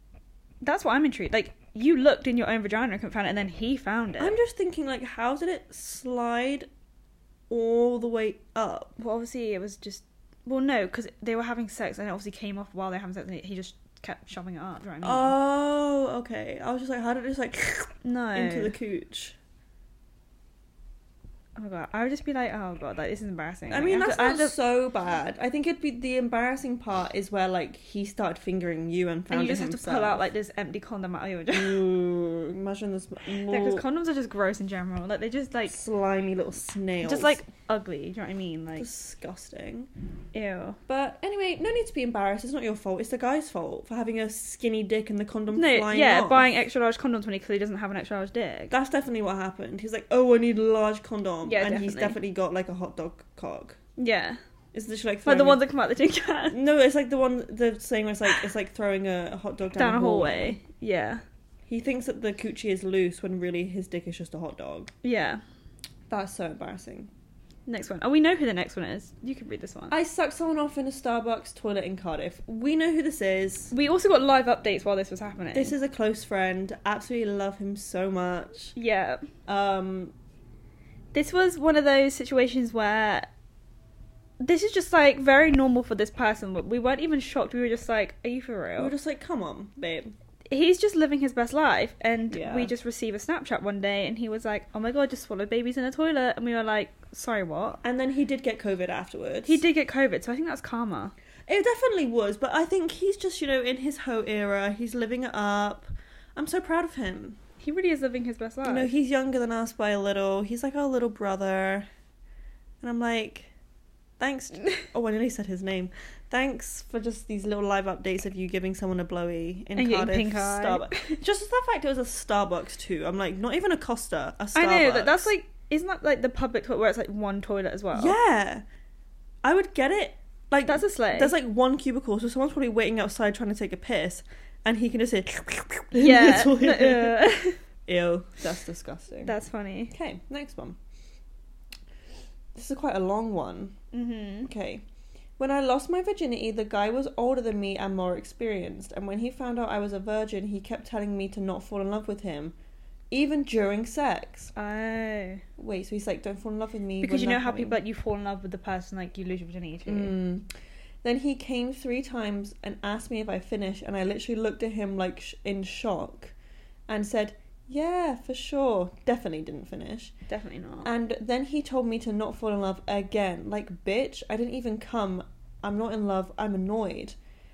That's what I'm intrigued. Like, you looked in your own vagina and couldn't find it, and then he found it. I'm just thinking, like, how did it slide all the way up? Well, obviously it was just. Well, no, because they were having sex, and it obviously came off while they were having sex, and he just kept shoving it up. Do you know what I mean? Oh, okay. I was just like, how did it just like no. into the cooch? Oh my god, I would just be like, oh god, like this is embarrassing. I Like, mean, have that's to- I have not to- so bad. I think it'd be the embarrassing part is where like he started fingering you and found And you just it have to himself. pull out like this empty condom out of your vagina. Ooh, imagine this Because more condoms are just gross in general. Like they just like slimy little snails. just like ugly. Do you know what I mean? Like disgusting. ew. But anyway, no need to be embarrassed. It's not your fault. It's the guy's fault for having a skinny dick and the condom No, flying yeah, off. buying extra large condoms when he clearly doesn't have an extra large dick. That's definitely what happened. He's like, "Oh, I need a large condom," Yeah, and he's definitely definitely. got like a hot dog cock. yeah, It's literally like like the throwing- ones that come out the tin can No, it's like the one the saying where it's like it's like throwing a, a hot dog down, down a the hallway. Yeah, He thinks that the coochie is loose when really his dick is just a hot dog. yeah. That's so embarrassing. Next one. Oh, we know who the next one is. You can read this one. I sucked someone off in a Starbucks toilet in Cardiff. We know who this is. We also got live updates while this was happening. This is a close friend. Absolutely love him so much. yeah. Um, This was one of those situations where this is just like very normal for this person. but We weren't even shocked. We were just like, "Are you for we were real?" just like, come on, babe. He's just living his best life, and Yeah. we just received a Snapchat one day, and he was like, "Oh my god, just swallowed babies in a toilet," and we were like, "Sorry, what?" And then he did get COVID afterwards. He did get COVID, so I think that's karma. It definitely was, but I think he's just you know in his hoe era. He's living it up. I'm so proud of him. He really is living his best life. You know, he's younger than us by a little. He's like our little brother. And I'm like, thanks. Oh, I nearly said his name. Thanks for just these little live updates of you giving someone a blowy in And getting Cardiff. pink eye. Starbucks. just the fact it was a Starbucks too. I'm like, not even a Costa, a Starbucks. I know that that's like, isn't that like the public toilet where it's like one toilet as well? Yeah. I would get it. Like, That's a slay. there's like one cubicle, so someone's probably waiting outside trying to take a piss, and he can just hear. in the yeah. toilet. Yeah. Ew. That's disgusting. that's funny. Okay, next one. This is quite a long one. Mm-hmm. Okay. When I lost my virginity, the guy was older than me and more experienced, and when he found out I was a virgin, he kept telling me to not fall in love with him. even during sex. Oh. Wait, so he's like, don't fall in love with me Because you when know that how people happened." like you fall in love with the person like you lose your virginity to. Mm. Then he came three times and asked me if I finished, and I literally looked at him like sh- in shock, and said, "Yeah, for sure, definitely didn't finish." Definitely not. And then he told me to not fall in love again. Like, bitch, I didn't even come. I'm not in love. I'm annoyed.